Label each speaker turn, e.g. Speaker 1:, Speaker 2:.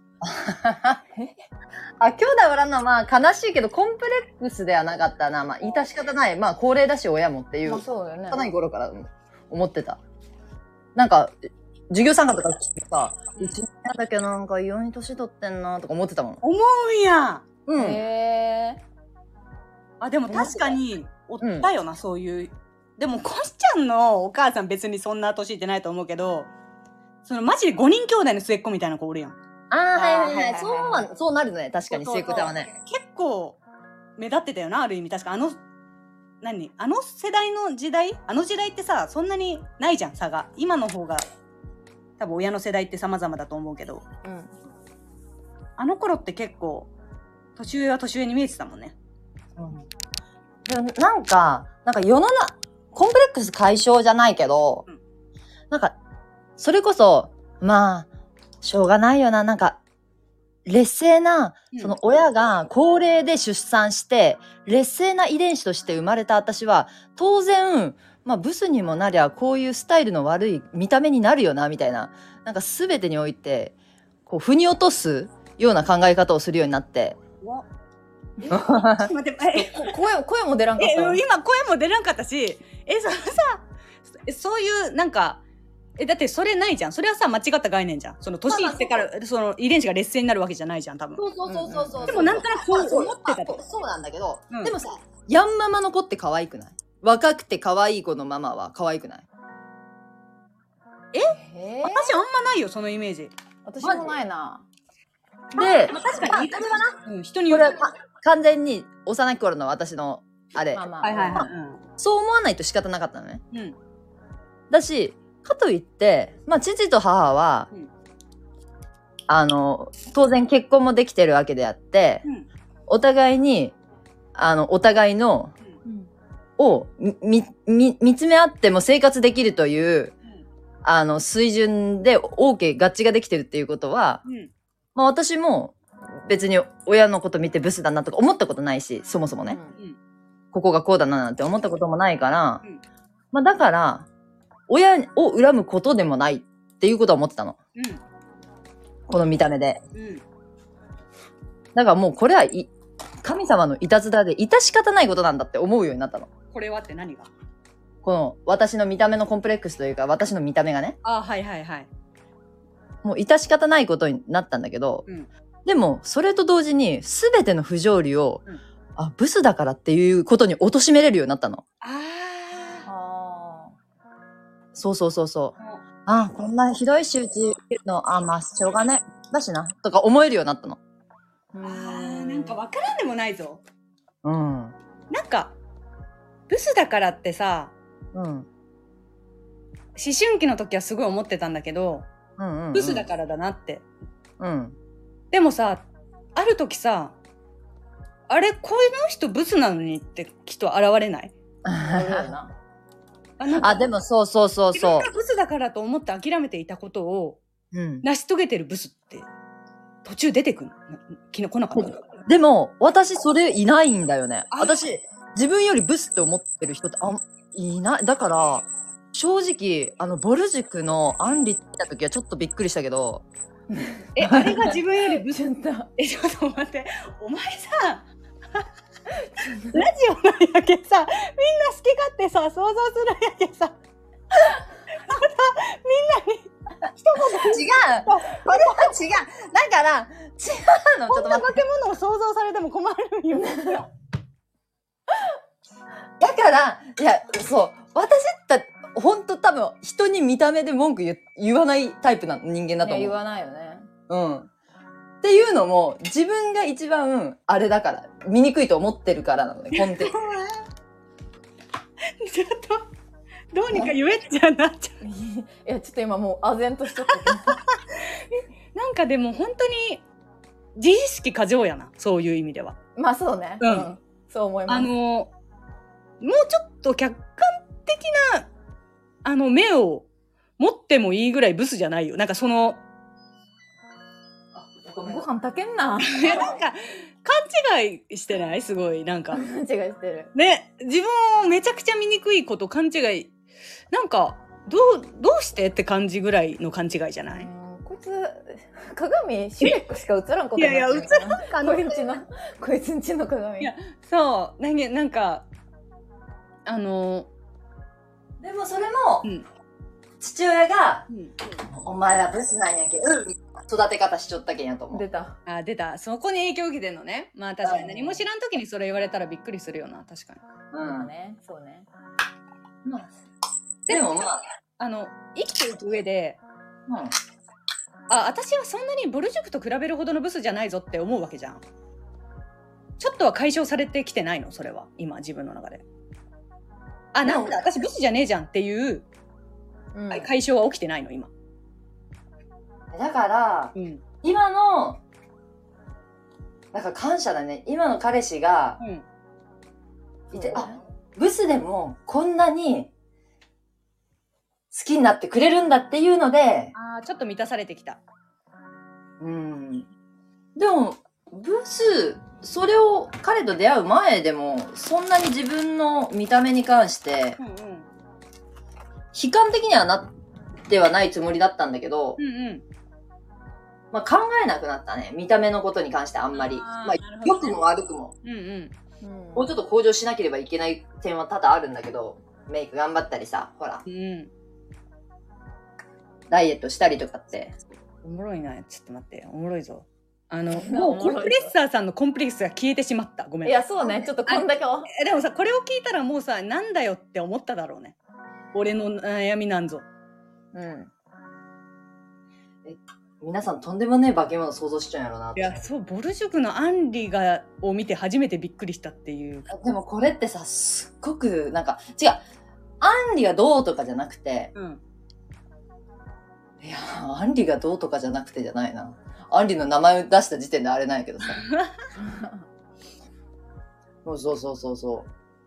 Speaker 1: あ、兄弟おらんのはまあ悲しいけど、コンプレックスではなかったな。まあ、致し方ない。まあ、高齢だし、親もっていう
Speaker 2: まあ、、そうだよね
Speaker 1: 幼い頃から思ってた。なんか、授業参加とか聞いてさ、うちの親だけなんか異様に年取ってんなとか思ってたもん。
Speaker 3: 思うんや
Speaker 1: う
Speaker 2: へ
Speaker 1: ん。
Speaker 2: え
Speaker 3: あ、でも確かに、おったよな、そういう。でも、コシちゃんのお母さん別にそんな年いってないと思うけど、そのマジで5人兄弟の末っ子みたいな子おるやん。
Speaker 1: ああ、はいはい
Speaker 2: はい
Speaker 1: は
Speaker 2: はい
Speaker 1: い。そうは、そうなるね。確かに、
Speaker 3: そうそ
Speaker 1: そういううことはね。
Speaker 3: 結構目立ってたよなある意味確かあの何あの世代の時代あの時代ってさそんなにないじゃん差が今の方が多分親の世代って様々だと思うけど
Speaker 2: うん
Speaker 3: あの頃って結構年上は年上に見えてたもんね
Speaker 1: でもなんか、なんか世の中、コンプレックス解消じゃないけど、
Speaker 3: うん
Speaker 1: なんか、それこそ、まあ、しょうがないよな、なんか、劣勢な、
Speaker 3: うん
Speaker 1: その親が高齢で出産して、劣勢な遺伝子として生まれた私は、当然、まあ、ブスにもなりゃ、こういうスタイルの悪い見た目になるよな、みたいな、なんか全てにおいて、こう、腑に落とすような考え方をするようになって、
Speaker 3: ちょっ と待ってえ
Speaker 2: こ声も声も出らんかっ
Speaker 3: え
Speaker 2: たわ
Speaker 3: 今声も出なかったしえそのさえそういうなんかえだってそれないじゃんそれはさ間違った概念じゃんその年いってからその遺伝子が劣勢になるわけじゃないじゃん多分
Speaker 1: そうそうそうそうそう。
Speaker 3: でもなんとなくそう思ってた
Speaker 1: まあ
Speaker 3: と
Speaker 1: そうなんだけど、
Speaker 3: うん
Speaker 1: でもさ、ヤンママの子って可愛くない若くて可愛い子のママは可愛くない
Speaker 2: へえ
Speaker 3: 私あんまないよそのイメージ
Speaker 2: 私もないな
Speaker 1: で、
Speaker 3: 確かに、うん、人に
Speaker 1: こ
Speaker 3: よ
Speaker 1: れ
Speaker 3: る
Speaker 1: はか完全に幼い頃の私のあれ
Speaker 2: ま、あまあ
Speaker 3: はいはいはい、
Speaker 1: そう思わないと仕方なかったのね。
Speaker 3: うんうん、
Speaker 1: だし、かといって、まあ父と母は、
Speaker 3: うん
Speaker 1: あの、当然結婚もできてるわけであって、
Speaker 3: うん
Speaker 1: お互いに、あの、お互いの
Speaker 2: うん
Speaker 1: をみみみ見つめ合っても生活できるという、あの水準で OK 合致ができてるっていうことは、
Speaker 3: うん
Speaker 1: まあ、私も別に親のこと見てブスだなとか思ったことないしそもそもね、
Speaker 2: うん
Speaker 1: ここがこうだななんて思ったこともないから、
Speaker 3: うん
Speaker 1: まあ、だから親を恨むことでもないっていうことは思ってたのこの見た目で
Speaker 3: うんうん
Speaker 1: だからもうこれはい神様のいたずらで致し方ないことなんだって思うようになったの
Speaker 3: これはって何が
Speaker 1: この私の見た目のコンプレックスというか私の見た目がね
Speaker 3: あはいはいはい
Speaker 1: もう致し方ないことになったんだけど、
Speaker 3: うん
Speaker 1: でもそれと同時に全ての不条理を、
Speaker 3: うん
Speaker 1: あブスだからっていうことに貶としめれるようになったの
Speaker 3: あ
Speaker 2: あ
Speaker 1: そうそうそうそう
Speaker 3: うん
Speaker 1: あこんなひどい仕打ち受けるのあまあしょうがねだしなとか思えるようになったの
Speaker 3: あ
Speaker 2: ーう
Speaker 3: ーなんかわからんでもないぞ
Speaker 1: うん
Speaker 3: なんかブスだからってさ
Speaker 1: うん
Speaker 3: 思春期の時はすごい思ってたんだけど
Speaker 1: うんうん
Speaker 3: ブスだからだなって、
Speaker 1: うん
Speaker 3: でもさある時さあれこの人ブスなのにってきっと現れない
Speaker 2: なるよな
Speaker 3: あなんか
Speaker 1: あでもそうそうそう
Speaker 3: 自分
Speaker 1: そ
Speaker 3: がブスだからと思って諦めていたことを
Speaker 1: う、うん、
Speaker 3: 成し遂げてるブスって途中出てくんのきの来なかった
Speaker 1: でも、私それいないんだよね。私、自分よりブスって思ってる人ってあん、いない。だから、正直、あの、ボル塾のアンリ見た時はちょっとびっくりしたけど、
Speaker 3: え、あれが自分よりブ
Speaker 2: ち
Speaker 3: ス。
Speaker 2: ょっと
Speaker 3: え、ちょっと待って。お前さ、ラジオなんやけさ、みんな好き勝手さ、想像するんやけさ。
Speaker 1: 違うこれは違うだから、違うのちょっと待って。
Speaker 3: 化け物を想像されても困るんよ。
Speaker 1: だから、いや、そう、私って、ほんと多分、人に見た目で文句言言わないタイプな人間だ
Speaker 2: ね
Speaker 1: と思
Speaker 2: 言
Speaker 1: う。
Speaker 2: わないよね
Speaker 1: うん。っていうのも、自分が一番、あれだから、醜いと思ってるからな のね、コンテンツ。
Speaker 3: ちょっと、どうにか言えっちゃなっちゃう。
Speaker 2: いやちょっと今もう唖然と しちゃった
Speaker 3: なんかでも本当に、自意識過剰やな。そういう意味では。
Speaker 2: まあそうね、
Speaker 3: うん
Speaker 2: そう思います
Speaker 3: あの、もうちょっと客観的な、あの、目を持ってもいいぐらいブスじゃないよ。なんかその、
Speaker 2: ご飯炊けんな
Speaker 3: いやなんか、勘違いしてないすごい、なんか。
Speaker 2: 勘違いしてる
Speaker 3: ね、自分をめちゃくちゃ醜いこと勘違い。なんか、どう、どうしてって感じぐらいの勘違いじゃない
Speaker 2: うんこいつ鏡シュレックしか映らんことになって
Speaker 3: い
Speaker 2: る
Speaker 3: やいや
Speaker 2: 映らんかこいつんちのこいつんちの鏡
Speaker 3: いやそう、なんか、なんか、あの、
Speaker 1: でもそれも、
Speaker 3: うん
Speaker 1: 父親が、
Speaker 3: うん
Speaker 1: お前はブスなんやけど、うん育て方しちょったけんやと思う。
Speaker 2: 出た
Speaker 3: あ、出た。そこに影響受けてんのね。まあ確かに何も知らん時にそれ言われたらびっくりするよな、確かに。
Speaker 1: うん
Speaker 2: まあねそうね
Speaker 1: まあでもまあ、
Speaker 3: あの、生きていく上で、
Speaker 1: うん
Speaker 3: あ、私はそんなにボル塾と比べるほどのブスじゃないぞって思うわけじゃん。ちょっとは解消されてきてないのそれは。今、自分の中で。あ、なんだ、私ブスじゃねえじゃんっていう
Speaker 2: うん
Speaker 3: 解消は起きてないの、今。
Speaker 1: だから、
Speaker 3: うん。
Speaker 1: 今の、だから感謝だね。今の彼氏が
Speaker 3: うん。
Speaker 1: いて、あ、ブスでもこんなに好きになってくれるんだっていうので、
Speaker 3: あーちょっと満たされてきた。
Speaker 1: うん。でも、ブス、それを彼と出会う前でも、そんなに自分の見た目に関して
Speaker 3: う、んうん。
Speaker 1: 悲観的にはなってはないつもりだったんだけど
Speaker 3: う、んうん。
Speaker 1: まあ考えなくなったね。見た目のことに関してあんまり。
Speaker 3: あー
Speaker 1: ま
Speaker 3: な
Speaker 1: あ
Speaker 3: るほどね、
Speaker 1: 良くも悪くも。
Speaker 3: うんうん。
Speaker 2: うん
Speaker 1: もうちょっと向上しなければいけない点は多々あるんだけど、メイク頑張ったりさ、ほら、
Speaker 3: うん。
Speaker 1: ダイエットしたりとかって。
Speaker 3: おもろいな。ちょっと待って。おもろいぞ。あの、
Speaker 2: な
Speaker 3: もう
Speaker 2: お
Speaker 3: コ
Speaker 2: も
Speaker 3: ン
Speaker 2: ろ
Speaker 3: プ
Speaker 2: いぞ
Speaker 3: レッサーさんのコンプレックスが消えてしまった。ごめん。
Speaker 2: いやそうねちょっとこんだけお
Speaker 3: えでもさこれを聞いたらもうさなんだよって思っただろうね俺の悩みなんぞ
Speaker 2: うん
Speaker 1: 皆さんとんでもねえ化け物想像しちゃうんやろうなっ
Speaker 3: い
Speaker 1: て。
Speaker 3: やそうボル塾のアンリがを見て初めてびっくりしたっていう
Speaker 1: でもこれってさ、すっごく、なんか、違う。アンリがどうとかじゃなくて、
Speaker 3: うん
Speaker 1: いや、アンリがどうとかじゃなくてじゃないな。アンリの名前を出した時点であれなん やけどさ。そうそうそうそうそ